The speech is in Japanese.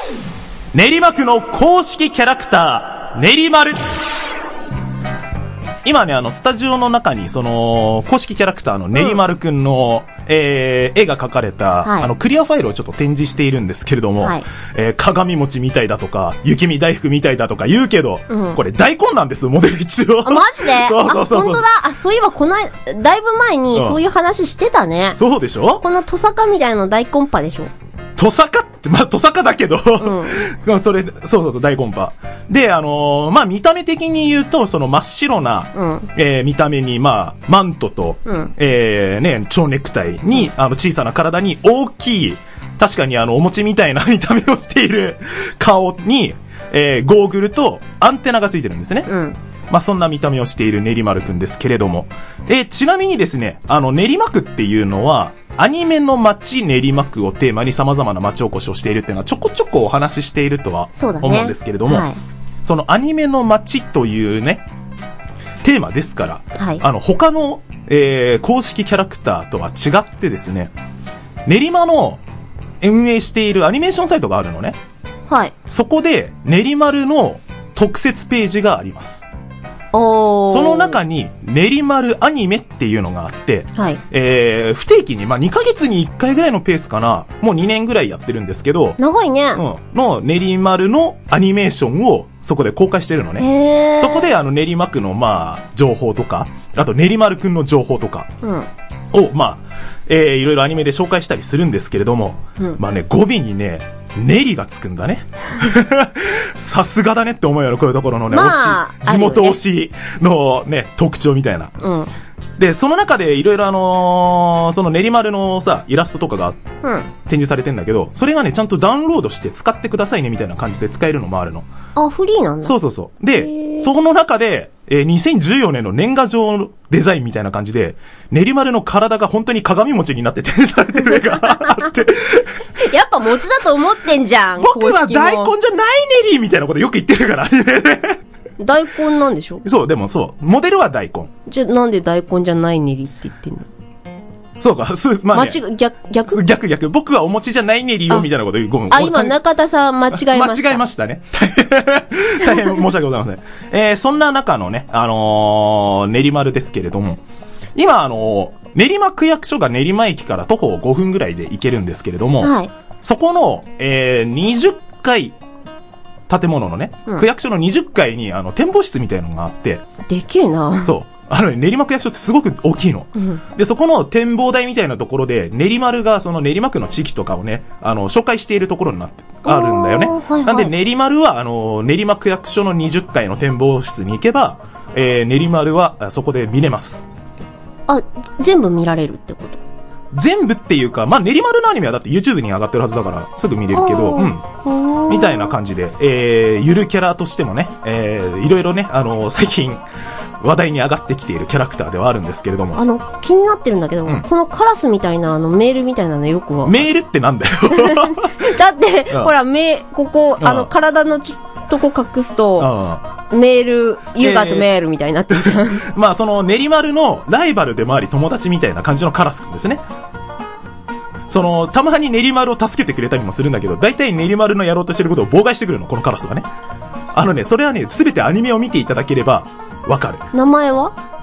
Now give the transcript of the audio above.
練馬区の公式キャラクター、練馬る。今ね、あの、スタジオの中に、その、公式キャラクターの練馬るくんの、えー、絵が描かれた、はいあの、クリアファイルをちょっと展示しているんですけれども、はいえー、鏡餅みたいだとか、雪見大福みたいだとか言うけど、うんこれ大根なんですよ、モデル一応。あ、マジで そうそうそうあ、そ本う当だ。あ、そういえばこの間、だいぶ前にうんそういう話してたね。そうでしょこのトサカみたいなの大根パでしょ。トサカっまあ、トサカだけど、まあ それ、そうそうそう、大根パ。で、あのーまあ、見た目的に言うと、その真っ白な、うんえー見た目に、まあ、マントと、うんえーね、蝶ネクタイに、あの、小さな体に大きい、確かにあの、お餅みたいな 見た目をしている顔に、えーゴーグルとアンテナがついてるんですね。うん。まあ、そんな見た目をしている練馬くんですけれども。えーちなみにですね、あの、練馬区っていうのは、アニメの街練馬区をテーマに様々な街おこしをしているっていうのはちょこちょこお話ししているとはそうだね。思うんですけれども、はい。そのアニメの街というね、テーマですから、はいあの、他の、えー公式キャラクターとは違ってですね、練馬の運営しているアニメーションサイトがあるのね。はい。そこで、練馬るの特設ページがあります。おー。その中に、練馬るアニメっていうのがあって、はい。えー、不定期に、まあ、2ヶ月に1回ぐらいのペースかな、もう2年ぐらいやってるんですけど、長いね。うん、の練馬るのアニメーションをそこで公開してるのへね。ー。そこであの練馬区のまあ情報とか、あと練馬くんの情報とかうん。をまあ、えー、いろいろアニメで紹介したりするんですけれども、うんまあね、語尾にね、ネリがつくん だね。さすがだねって思うようなこういうところのね、まあ推し、地元あるよ推ねしのね、特徴みたいな。うん。で、その中でいろいろあのーその練馬のさ、イラストとかがうん。展示されてんだけど、それがね、ちゃんとダウンロードして使ってくださいねみたいな感じで使えるのもあるの。あ、フリーなんだ。そうそうそう。で、そこの中で、えー2014年の年賀状のデザインみたいな感じで、練馬での体が本当に鏡餅になって展示されてる絵が あって、やっぱ餅だと思ってんじゃん。僕は公式も大根じゃないネリーみたいなことよく言ってる から、アニメで。大根なんでしょそう、でもそう。モデルは大根。じゃ、なんで大根じゃないねりって言ってんのそうか、す、まあ、間ね、違、逆、逆逆逆。僕はお餅じゃないネリーよ、あみたいなこと言う。ごめん。あ、これ今、中田さん間違えました。間違えましたね。 大変申し訳ございません。えー、そんな中のね、あのー、練馬るですけれども、今あのー練馬区役所が練馬駅から徒歩5分ぐらいで行けるんですけれども、はい。そこの、えー、20階、建物のね、うん区役所の20階に、あの、展望室みたいのがあって、でけえな。そう。あのね、練馬区役所ってすごく大きいの。うん。で、そこの展望台みたいなところで、練馬るがその練馬区の地域とかをね、あの、紹介しているところになって、あるんだよね。おーはいはいなんで練馬るは、あの、練馬区役所の20階の展望室に行けば、えー、練馬るはあそこで見れます。あ、全部見られるってこと全部っていうか、まあ、練馬るのアニメはだって YouTube に上がってるはずだから、すぐ見れるけおど、うん。みたいな感じで、えー、ゆるキャラとしてもね、えー、いろいろね、あの最近、話題に上がってきているキャラクターではあるんですけれども。あの、気になってるんだけど、うんこのカラスみたいな、あの、メールみたいなのよくは。メールってなんだよ。だって、うんほら、目、ここ、うんあの、体のちとこ隠すと、 うんメール、ユーガーとメールみたいになってるじゃん。まあその練馬るのライバルでもあり友達みたいな感じのカラスくんですね。その、たまに練馬るを助けてくれたりもするんだけど、大体練馬るのやろうとしてることを妨害してくるの、このカラスがね。あのね、それはね、すべてアニメを見ていただければ、わかる。名前は